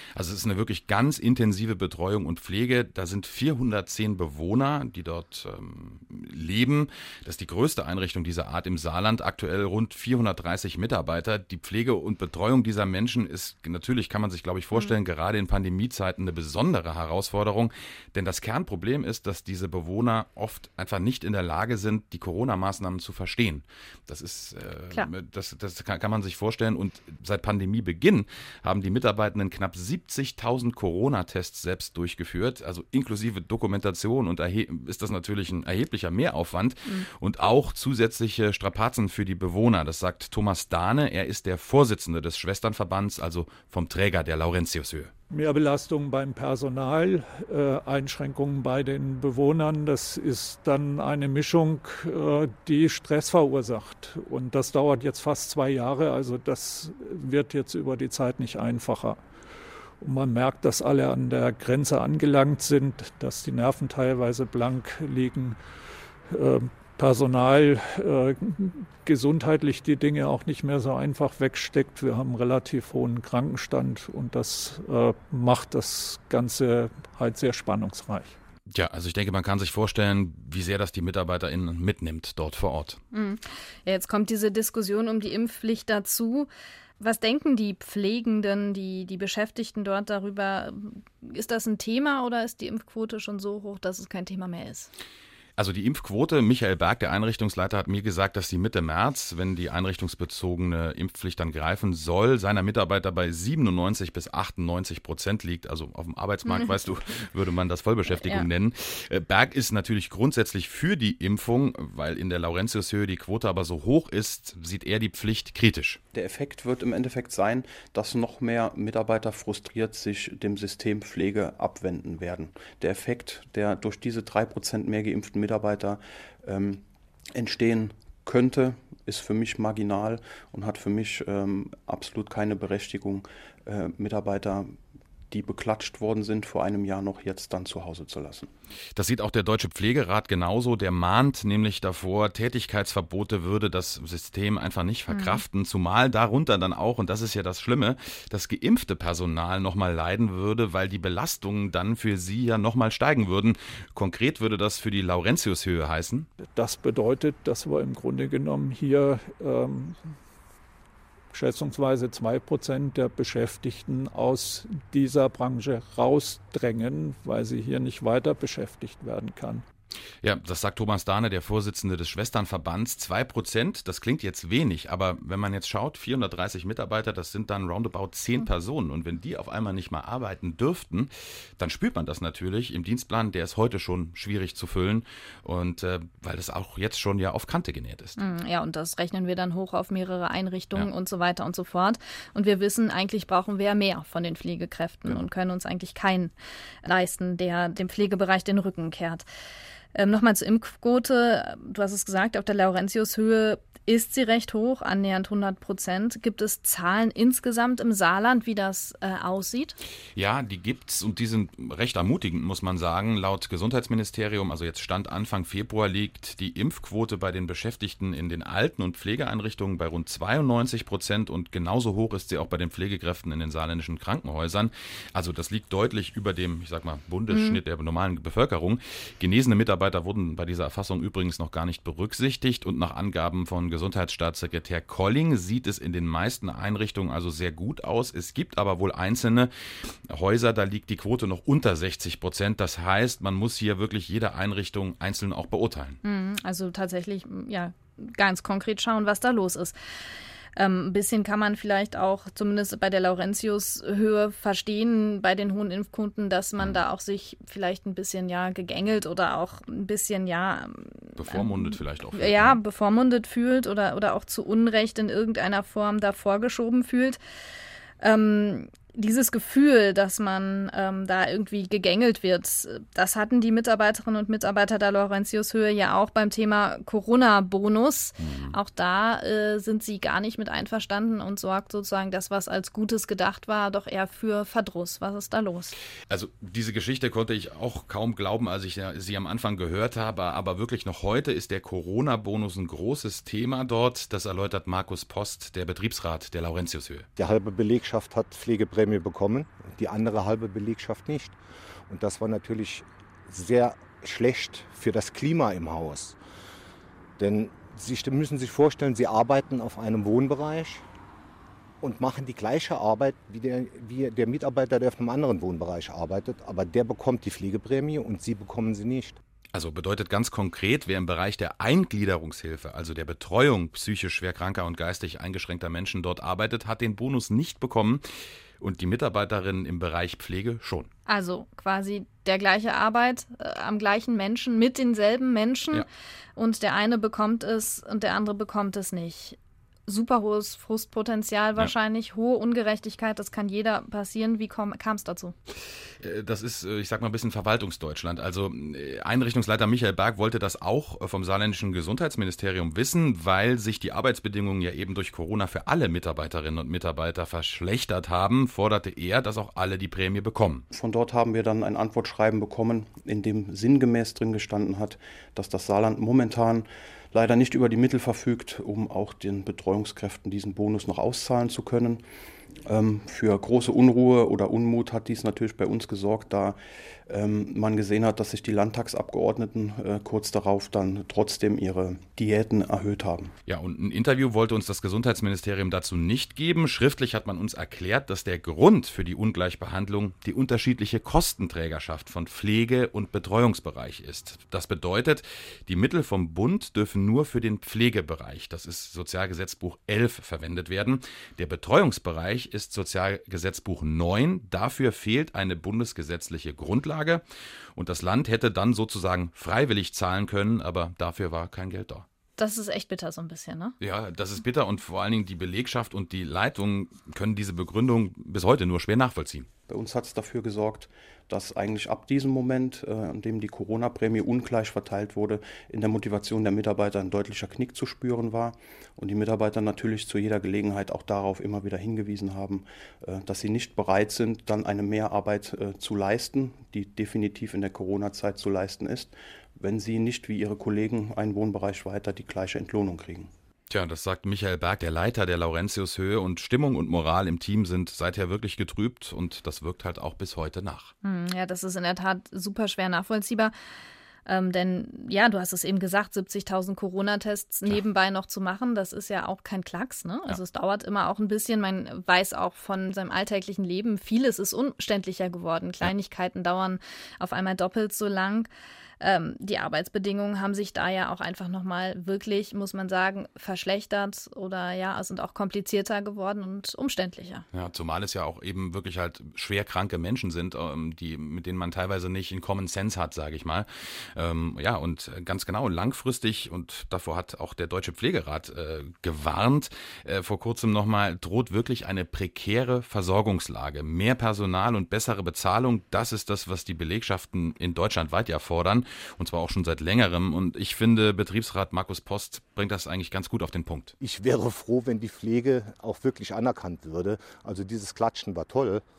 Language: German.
Also es ist eine wirklich ganz intensive Betreuung und Pflege. Da sind 410 Bewohner, die dort ähm, leben. Das ist die größte Einrichtung dieser Art im Saarland. Aktuell rund 430 Mitarbeiter. Die Pflege und Betreuung dieser Menschen ist natürlich, kann man sich glaube ich vorstellen, mhm. gerade in Pandemiezeiten eine besondere Herausforderung. Denn das Kernproblem ist, dass diese Bewohner oft einfach nicht in der Lage sind, die Corona-Maßnahmen zu verstehen. Das ist, äh, das, das kann, kann man sich vorstellen. Und seit Pandemiebeginn haben die Mitarbeitenden knapp 70.000 Corona-Tests selbst durchgeführt, also inklusive Dokumentation. Und ist das natürlich ein erheblicher Mehraufwand mhm. und auch zusätzliche Strapazen für die Bewohner. Das sagt Thomas Dahne. Er ist der Vorsitzende des Schwesternverbands, also vom Träger der Laurentiushöhe. Mehrbelastungen beim Personal, äh, Einschränkungen bei den Bewohnern. Das ist dann eine Mischung, äh, die Stress verursacht. Und das dauert jetzt fast zwei Jahre. Also das wird jetzt über die Zeit nicht einfacher. Und man merkt, dass alle an der Grenze angelangt sind, dass die Nerven teilweise blank liegen. Äh, Personal äh, gesundheitlich die Dinge auch nicht mehr so einfach wegsteckt. Wir haben einen relativ hohen Krankenstand und das äh, macht das Ganze halt sehr spannungsreich. Ja, also ich denke, man kann sich vorstellen, wie sehr das die MitarbeiterInnen mitnimmt dort vor Ort. Mhm. Ja, jetzt kommt diese Diskussion um die Impfpflicht dazu. Was denken die Pflegenden, die, die Beschäftigten dort darüber? Ist das ein Thema oder ist die Impfquote schon so hoch, dass es kein Thema mehr ist? Also die Impfquote, Michael Berg, der Einrichtungsleiter, hat mir gesagt, dass die Mitte März, wenn die einrichtungsbezogene Impfpflicht dann greifen soll, seiner Mitarbeiter bei 97 bis 98 Prozent liegt. Also auf dem Arbeitsmarkt, mhm. weißt du, würde man das Vollbeschäftigung ja. nennen. Äh, Berg ist natürlich grundsätzlich für die Impfung, weil in der Laurentiushöhe die Quote aber so hoch ist, sieht er die Pflicht kritisch. Der Effekt wird im Endeffekt sein, dass noch mehr Mitarbeiter frustriert sich dem System Pflege abwenden werden. Der Effekt, der durch diese drei Prozent mehr geimpften Mitarbeiter ähm, entstehen könnte, ist für mich marginal und hat für mich ähm, absolut keine Berechtigung, äh, Mitarbeiter die beklatscht worden sind vor einem Jahr noch jetzt dann zu Hause zu lassen. Das sieht auch der Deutsche Pflegerat genauso. Der mahnt nämlich davor, Tätigkeitsverbote würde das System einfach nicht mhm. verkraften, mhm. zumal darunter dann auch, und das ist ja das Schlimme, das geimpfte Personal nochmal leiden würde, weil die Belastungen dann für sie ja nochmal steigen würden. Konkret würde das für die Laurentiushöhe heißen? Das bedeutet, dass wir im Grunde genommen hier ähm, schätzungsweise zwei Prozent der Beschäftigten aus dieser Branche rausdrängen, weil sie hier nicht weiter beschäftigt werden kann. Ja, das sagt Thomas Dahne, der Vorsitzende des Schwesternverbands. Zwei Prozent, das klingt jetzt wenig, aber wenn man jetzt schaut, 430 Mitarbeiter, das sind dann roundabout zehn Personen. Und wenn die auf einmal nicht mal arbeiten dürften, dann spürt man das natürlich im Dienstplan. Der ist heute schon schwierig zu füllen und äh, weil das auch jetzt schon ja auf Kante genäht ist. Mm, ja, und das rechnen wir dann hoch auf mehrere Einrichtungen ja. und so weiter und so fort. Und wir wissen, eigentlich brauchen wir mehr von den Pflegekräften ja. und können uns eigentlich keinen leisten, der dem Pflegebereich den Rücken kehrt. Ähm, Nochmal zur Impfquote. Du hast es gesagt, auf der Laurentiushöhe ist sie recht hoch, annähernd 100 Prozent. Gibt es Zahlen insgesamt im Saarland, wie das äh, aussieht? Ja, die gibt es und die sind recht ermutigend, muss man sagen. Laut Gesundheitsministerium, also jetzt Stand Anfang Februar, liegt die Impfquote bei den Beschäftigten in den Alten- und Pflegeeinrichtungen bei rund 92 Prozent und genauso hoch ist sie auch bei den Pflegekräften in den saarländischen Krankenhäusern. Also das liegt deutlich über dem, ich sag mal, Bundesschnitt mhm. der normalen Bevölkerung. Genesene Mitarbeiter wurden bei dieser Erfassung übrigens noch gar nicht berücksichtigt und nach Angaben von Gesundheitsstaatssekretär Colling sieht es in den meisten Einrichtungen also sehr gut aus. Es gibt aber wohl einzelne Häuser, da liegt die Quote noch unter 60 Prozent. Das heißt, man muss hier wirklich jede Einrichtung einzeln auch beurteilen. Mhm, also tatsächlich, ja, ganz konkret schauen, was da los ist. Ähm, ein bisschen kann man vielleicht auch zumindest bei der Laurentius-Höhe verstehen, bei den hohen Impfkunden, dass man da auch sich vielleicht ein bisschen ja gegängelt oder auch ein bisschen ja bevormundet ähm, vielleicht auch. Fühlt, ja, ne? bevormundet fühlt oder, oder auch zu Unrecht in irgendeiner Form da vorgeschoben fühlt. Ähm, dieses Gefühl, dass man ähm, da irgendwie gegängelt wird, das hatten die Mitarbeiterinnen und Mitarbeiter der Laurentius Höhe ja auch beim Thema Corona-Bonus. Mhm. Auch da äh, sind sie gar nicht mit einverstanden und sorgt sozusagen das, was als Gutes gedacht war, doch eher für Verdruss. Was ist da los? Also diese Geschichte konnte ich auch kaum glauben, als ich sie am Anfang gehört habe, aber wirklich noch heute ist der Corona-Bonus ein großes Thema dort. Das erläutert Markus Post, der Betriebsrat der Laurentius Höhe. Die halbe Belegschaft hat Pflegeprämie Prämie bekommen, die andere halbe Belegschaft nicht. Und das war natürlich sehr schlecht für das Klima im Haus. Denn Sie müssen sich vorstellen, Sie arbeiten auf einem Wohnbereich und machen die gleiche Arbeit wie der, wie der Mitarbeiter, der auf einem anderen Wohnbereich arbeitet. Aber der bekommt die Pflegeprämie und Sie bekommen sie nicht. Also bedeutet ganz konkret, wer im Bereich der Eingliederungshilfe, also der Betreuung psychisch schwerkranker und geistig eingeschränkter Menschen dort arbeitet, hat den Bonus nicht bekommen und die Mitarbeiterinnen im Bereich Pflege schon. Also quasi der gleiche Arbeit äh, am gleichen Menschen mit denselben Menschen ja. und der eine bekommt es und der andere bekommt es nicht super hohes Frustpotenzial wahrscheinlich, ja. hohe Ungerechtigkeit, das kann jeder passieren. Wie kam es dazu? Äh, das ist, äh, ich sag mal, ein bisschen Verwaltungsdeutschland. Also äh, Einrichtungsleiter Michael Berg wollte das auch vom saarländischen Gesundheitsministerium wissen, weil sich die Arbeitsbedingungen ja eben durch Corona für alle Mitarbeiterinnen und Mitarbeiter verschlechtert haben, forderte er, dass auch alle die Prämie bekommen. Von dort haben wir dann ein Antwortschreiben bekommen, in dem sinngemäß drin gestanden hat, dass das Saarland momentan leider nicht über die Mittel verfügt, um auch den Betreuungskräften diesen Bonus noch auszahlen zu können. Ähm, für große Unruhe oder Unmut hat dies natürlich bei uns gesorgt, da ähm, man gesehen hat, dass sich die Landtagsabgeordneten äh, kurz darauf dann trotzdem ihre Diäten erhöht haben. Ja, und ein Interview wollte uns das Gesundheitsministerium dazu nicht geben. Schriftlich hat man uns erklärt, dass der Grund für die Ungleichbehandlung die unterschiedliche Kostenträgerschaft von Pflege- und Betreuungsbereich ist. Das bedeutet, die Mittel vom Bund dürfen nur für den Pflegebereich, das ist Sozialgesetzbuch 11, verwendet werden. Der Betreuungsbereich ist Sozialgesetzbuch 9. Dafür fehlt eine bundesgesetzliche Grundlage. Grundlage und das Land hätte dann sozusagen freiwillig zahlen können, aber dafür war kein Geld da. Das ist echt bitter so ein bisschen, ne? Ja, das ist bitter und vor allen Dingen die Belegschaft und die Leitung können diese Begründung bis heute nur schwer nachvollziehen. Bei uns hat es dafür gesorgt, dass eigentlich ab diesem Moment, äh, an dem die Corona-Prämie ungleich verteilt wurde, in der Motivation der Mitarbeiter ein deutlicher Knick zu spüren war und die Mitarbeiter natürlich zu jeder Gelegenheit auch darauf immer wieder hingewiesen haben, äh, dass sie nicht bereit sind, dann eine Mehrarbeit äh, zu leisten, die definitiv in der Corona-Zeit zu leisten ist, wenn sie nicht wie ihre Kollegen einen Wohnbereich weiter die gleiche Entlohnung kriegen. Tja, das sagt Michael Berg, der Leiter der Laurentius Höhe. Und Stimmung und Moral im Team sind seither wirklich getrübt und das wirkt halt auch bis heute nach. Hm, ja, das ist in der Tat super schwer nachvollziehbar. Ähm, denn ja, du hast es eben gesagt, 70.000 Corona-Tests nebenbei noch zu machen, das ist ja auch kein Klacks. Ne? Also ja. es dauert immer auch ein bisschen. Man weiß auch von seinem alltäglichen Leben, vieles ist umständlicher geworden. Kleinigkeiten ja. dauern auf einmal doppelt so lang. Ähm, die Arbeitsbedingungen haben sich da ja auch einfach nochmal wirklich, muss man sagen, verschlechtert oder ja, sind auch komplizierter geworden und umständlicher. Ja, zumal es ja auch eben wirklich halt schwer kranke Menschen sind, ähm, die, mit denen man teilweise nicht in Common Sense hat, sage ich mal. Ähm, ja, und ganz genau, langfristig, und davor hat auch der Deutsche Pflegerat äh, gewarnt, äh, vor kurzem nochmal, droht wirklich eine prekäre Versorgungslage. Mehr Personal und bessere Bezahlung, das ist das, was die Belegschaften in Deutschland weit ja fordern und zwar auch schon seit längerem. Und ich finde, Betriebsrat Markus Post bringt das eigentlich ganz gut auf den Punkt. Ich wäre froh, wenn die Pflege auch wirklich anerkannt würde. Also dieses Klatschen war toll,